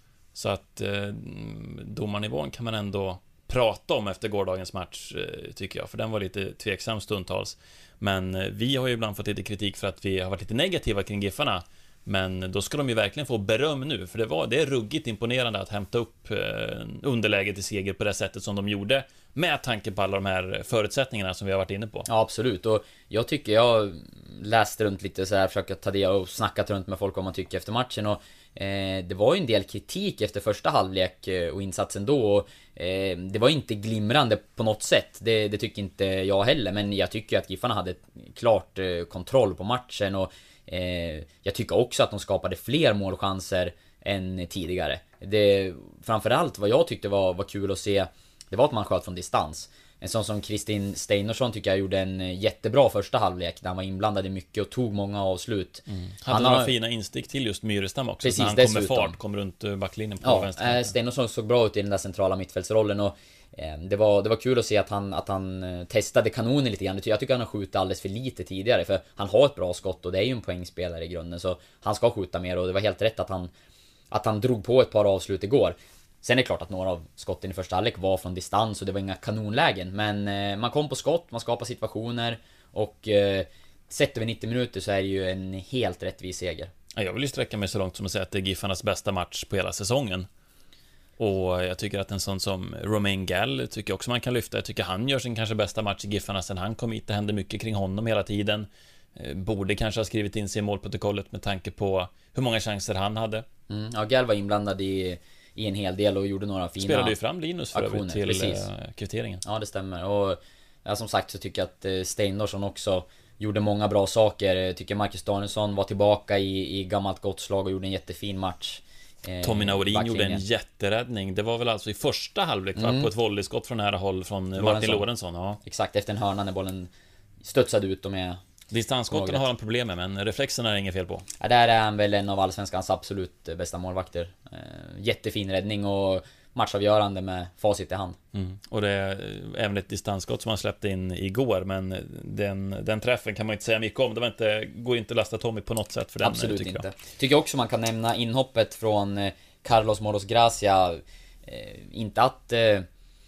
Så att eh, domarnivån kan man ändå prata om efter gårdagens match, eh, tycker jag. För den var lite tveksam stundtals. Men eh, vi har ju ibland fått lite kritik för att vi har varit lite negativa kring Giffarna. Men då ska de ju verkligen få beröm nu, för det, var, det är ruggigt imponerande att hämta upp eh, underläget i seger på det sättet som de gjorde. Med tanke på alla de här förutsättningarna som vi har varit inne på. Ja absolut och jag tycker jag läste runt lite så här, försökt ta det och snackat runt med folk vad man tycker efter matchen och eh, Det var ju en del kritik efter första halvlek eh, och insatsen då och, eh, Det var inte glimrande på något sätt det, det tycker inte jag heller men jag tycker att Giffarna hade klart eh, kontroll på matchen och jag tycker också att de skapade fler målchanser än tidigare det, Framförallt vad jag tyckte var, var kul att se Det var att man sköt från distans en sån som Kristin Steinorsson tycker jag gjorde en eh, jättebra första halvlek där han var inblandad i mycket och tog många avslut. Hade har- några fina instick till just Myrestam också. Precis, när han dessutom. fart, kom runt eh, backlinjen på Ja, eh, Steinorsson såg bra ut i den där centrala mittfältsrollen och eh, Ehm, det var, det var kul att se att han, att han eh, testade kanonen lite grann. Jag tycker han har skjutit alldeles för lite tidigare för han har ett bra skott och det är ju en poängspelare i grunden så han ska skjuta mer och det var helt rätt att han att han drog på ett par avslut igår. Sen är det klart att några av skotten i första halvlek var från distans och det var inga kanonlägen men eh, man kom på skott, man skapade situationer och sett över 90 minuter så är det ju en helt rättvis seger. Ja, Jag vill ju sträcka mig så långt som att säga att det är Giffarnas bästa match på hela säsongen. Och jag tycker att en sån som Romain Gall tycker också man kan lyfta. Jag tycker han gör sin kanske bästa match i Giffarna sen han kom hit. Det händer mycket kring honom hela tiden. Eh, Borde kanske ha skrivit in sig i målprotokollet med tanke på hur många chanser han hade. Mm, ja, Gal var inblandad i, i en hel del och gjorde några fina Spelade ju fram Linus för aktioner, till precis. eh, kvitteringen. Ja, det stämmer. Och ja, som sagt så tycker jag att eh, Steinarsson också gjorde många bra saker. Jag tycker Marcus Danielsson var tillbaka i, i gammalt gott slag och gjorde en jättefin match. Eh, Tommy Naurin gjorde en jätteräddning. Det var väl alltså i första halvlek? Mm. På ett volleyskott från nära håll från Martin Lorentzon. Ja. Exakt, efter en hörna när bollen studsade ut och med... Distansskotten har han problem med, men reflexerna är det inget fel på. Ja, där är han väl en av Allsvenskans absolut bästa målvakter. Eh, jättefin räddning och matchavgörande med facit i hand. Mm. Och det är eh, även ett distansskott som han släppte in igår, men den, den träffen kan man inte säga mycket om. Det var inte, går inte att lasta Tommy på något sätt för den, Absolut tycker inte. jag. Tycker också man kan nämna inhoppet från eh, Carlos Moros Gracia. Eh, inte att eh,